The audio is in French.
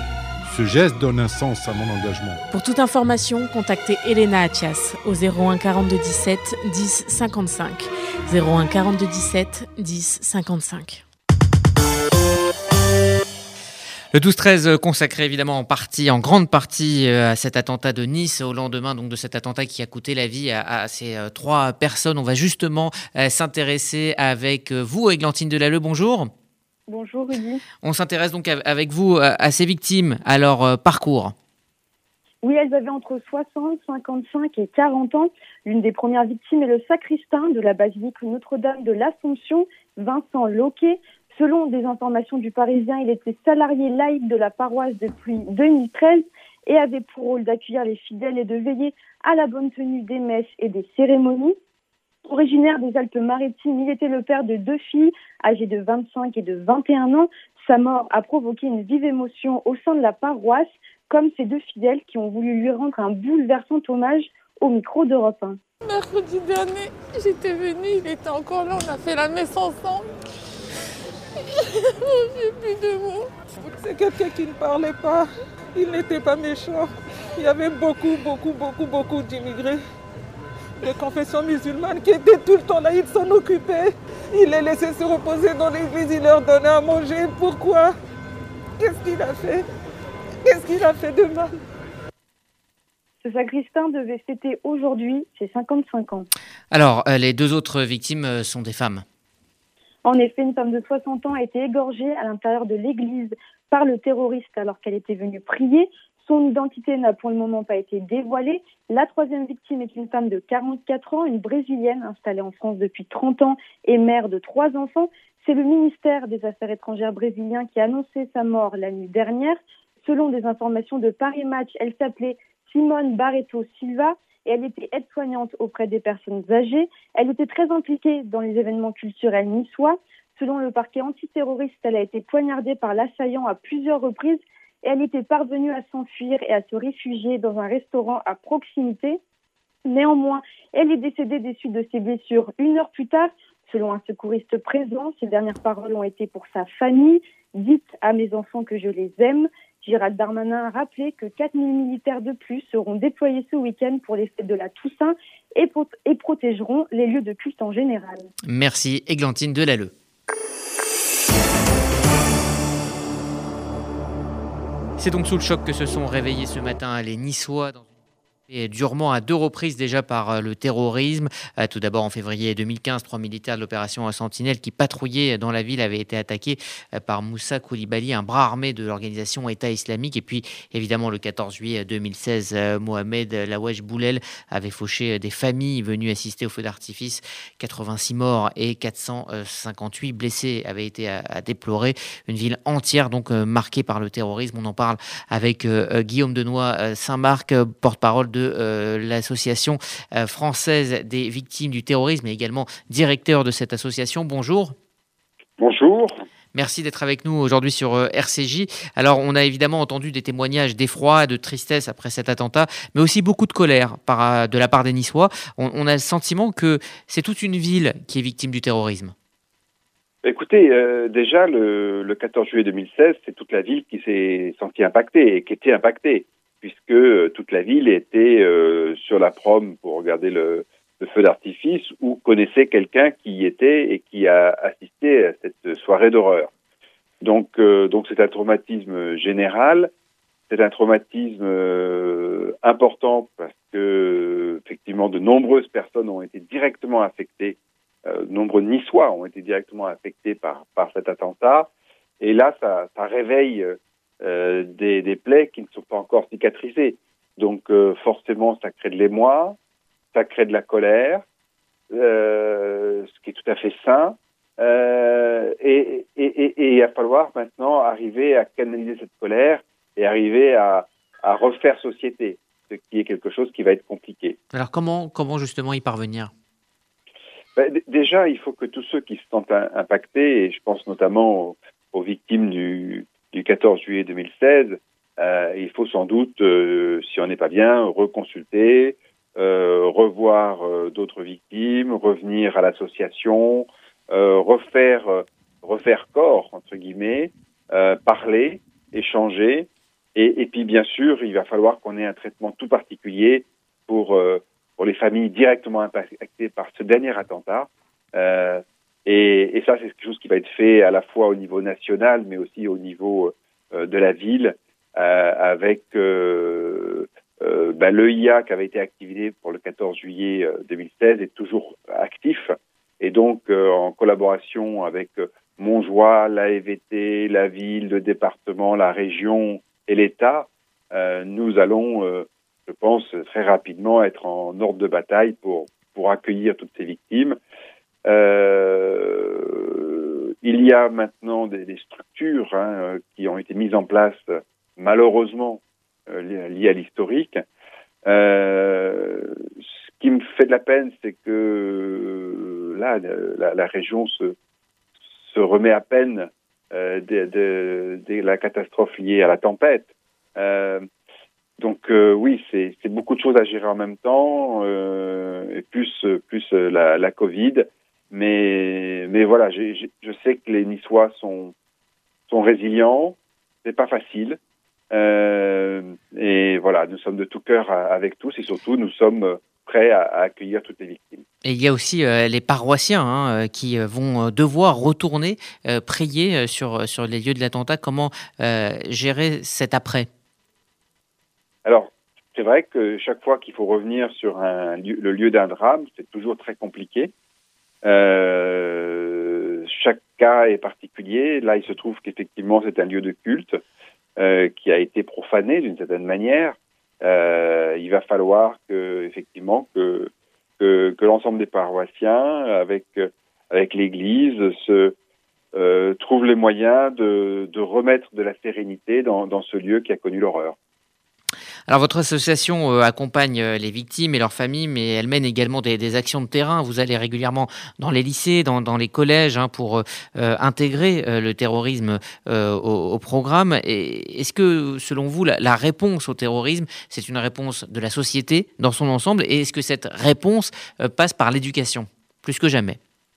Ce geste donne un sens à mon engagement. Pour toute information, contactez Elena Atias au 01 42 17 10 55. 01 42 17 10 55. Le 12-13 consacré évidemment en partie, en grande partie euh, à cet attentat de Nice au lendemain donc de cet attentat qui a coûté la vie à, ces euh, trois personnes. On va justement euh, s'intéresser avec vous, Églantine Delalleux. Bonjour. Bonjour Rudy. On s'intéresse donc avec vous à ces victimes, à leur parcours. Oui, elles avaient entre 60, 55 et 40 ans. L'une des premières victimes est le sacristain de la basilique Notre-Dame de l'Assomption, Vincent Loquet. Selon des informations du Parisien, il était salarié laïque de la paroisse depuis 2013 et avait pour rôle d'accueillir les fidèles et de veiller à la bonne tenue des messes et des cérémonies. Originaire des Alpes-Maritimes, il était le père de deux filles âgées de 25 et de 21 ans. Sa mort a provoqué une vive émotion au sein de la paroisse, comme ces deux fidèles qui ont voulu lui rendre un bouleversant hommage au micro d'Europe 1. Mercredi dernier, j'étais venue, il était encore là, on a fait la messe ensemble. J'ai plus de mots. C'est quelqu'un qui ne parlait pas. Il n'était pas méchant. Il y avait beaucoup, beaucoup, beaucoup, beaucoup d'immigrés de confession musulmane qui étaient tout le temps là. Ils s'en occupaient. Il les laissait se reposer dans l'église. Il leur donnait à manger. Pourquoi? Qu'est-ce qu'il a fait? Qu'est-ce qu'il a fait de mal? Ce sacristain devait fêter aujourd'hui ses 55 ans. Alors, euh, les deux autres victimes euh, sont des femmes en effet, une femme de 60 ans a été égorgée à l'intérieur de l'église par le terroriste alors qu'elle était venue prier. Son identité n'a pour le moment pas été dévoilée. La troisième victime est une femme de 44 ans, une brésilienne installée en France depuis 30 ans et mère de trois enfants. C'est le ministère des Affaires étrangères brésilien qui a annoncé sa mort la nuit dernière. Selon des informations de Paris Match, elle s'appelait Simone Barreto Silva et elle était aide-soignante auprès des personnes âgées. Elle était très impliquée dans les événements culturels niçois. Selon le parquet antiterroriste, elle a été poignardée par l'assaillant à plusieurs reprises elle était parvenue à s'enfuir et à se réfugier dans un restaurant à proximité. Néanmoins, elle est décédée des suites de ses blessures une heure plus tard. Selon un secouriste présent, ses dernières paroles ont été pour sa famille. Dites à mes enfants que je les aime. Gérald Darmanin a rappelé que 4000 militaires de plus seront déployés ce week-end pour les fêtes de la Toussaint et, protégeront les lieux de culte en général. Merci Églantine Delalleux. C'est donc sous le choc que se sont réveillés ce matin les Niçois dans durement à deux reprises déjà par euh, le terrorisme. Euh, tout d'abord en février 2015, trois militaires de l'opération Sentinelle qui patrouillaient dans la ville avaient été attaqués euh, par Moussa Koulibaly, un bras armé de l'organisation État islamique. Et puis évidemment le 14 juillet 2016, Mohamed Lawesh Boulel avait fauché des familles venues assister au feu d'artifice. 86 morts et 458 blessés avaient été à, déplorer. Une ville entière donc marquée par le terrorisme. On en parle avec Guillaume Denoy Saint-Marc, porte-parole de euh, l'association euh, française des victimes du terrorisme et également directeur de cette association. Bonjour. Bonjour. Merci d'être avec nous aujourd'hui sur euh, RCJ. Alors, on a évidemment entendu des témoignages d'effroi, de tristesse après cet attentat, mais aussi beaucoup de colère par, de la part des Niçois. On, a le sentiment que c'est toute une ville qui est victime du terrorisme. Écoutez, déjà, le, le, 14 juillet 2016, c'est toute la ville qui s'est sentie impactée et qui était impactée puisque euh, toute la ville était euh, sur la prom pour regarder le, feu d'artifice ou connaissait quelqu'un qui y était et qui a assisté à cette soirée d'horreur. Donc, euh, donc c'est un traumatisme général. c'est un traumatisme euh, important parce que effectivement de nombreuses personnes ont été directement affectées, euh, nombreux Niçois ont été directement affectés par par cet attentat. Et là, ça, ça réveille euh, des, des, plaies qui ne sont pas encore cicatrisées. Donc euh, forcément, ça crée de l'émoi, ça crée de la colère, euh, ce qui est tout à fait sain. et, et, et, et il va falloir maintenant arriver à canaliser cette colère et arriver à, à refaire société, ce qui est quelque chose qui va être compliqué. Alors comment, comment justement y parvenir? Ben, Déjà, il faut que tous ceux qui se sentent impactés, et je pense notamment aux, aux victimes du, du 14 juillet 2016, euh, il faut sans doute, euh, si on n'est pas bien, reconsulter, euh, revoir euh, d'autres victimes, revenir à l'association, euh, refaire, refaire corps, entre guillemets, parler, échanger, et, et, puis, bien sûr, il va falloir qu'on ait un traitement tout particulier pour, pour les familles directement impactées par ce dernier attentat. Euh, et, et, ça, c'est quelque chose qui va être fait à la fois au niveau national, mais aussi au niveau euh, de la ville, euh, avec euh, ben, l'EIA qui avait été activé pour le 14 juillet 2016 est toujours actif. Et donc, en collaboration avec Montjoie, l'AEVT, la ville, le département, la région, et l'État, euh, nous allons, euh, je pense, très rapidement être en ordre de bataille pour, pour accueillir toutes ces victimes. Euh, il y a maintenant des, structures hein, qui ont été mises en place, malheureusement, liées à l'historique. ce qui me fait de la peine, c'est que là, la, région se, se remet à peine euh, de, de, de, la catastrophe liée à la tempête. Euh, donc euh, oui, c'est beaucoup de choses à gérer en même temps, euh, et plus plus la, la Covid. Mais mais voilà, je sais que les Niçois sont sont résilients. C'est pas facile. Euh, et voilà, nous sommes de tout cœur avec tous, et surtout nous sommes prêts à, à accueillir toutes les victimes. Et il y a aussi euh, les paroissiens hein, euh, qui vont devoir retourner euh, prier sur, sur les lieux de l'attentat. Comment gérer cet après? Alors, c'est vrai que chaque fois qu'il faut revenir sur un lieu, le lieu d'un drame, c'est toujours très compliqué. Euh, chaque cas est particulier. Là, il se trouve qu'effectivement, c'est un lieu de culte qui a été profané d'une certaine manière. il va falloir que, effectivement, que que, que l'ensemble des paroissiens, avec, avec l'Église, se euh, trouvent les moyens de, de, remettre de la sérénité dans, dans ce lieu qui a connu l'horreur. Alors votre association euh, accompagne euh, les victimes et leurs familles, mais elle mène également des, actions de terrain. Vous allez régulièrement dans les lycées, dans, les collèges, hein, pour euh, intégrer le terrorisme au, programme. Est-ce que, selon vous, la, réponse au terrorisme, c'est une réponse de la société dans son ensemble? Et est-ce que cette réponse passe par l'éducation, plus que jamais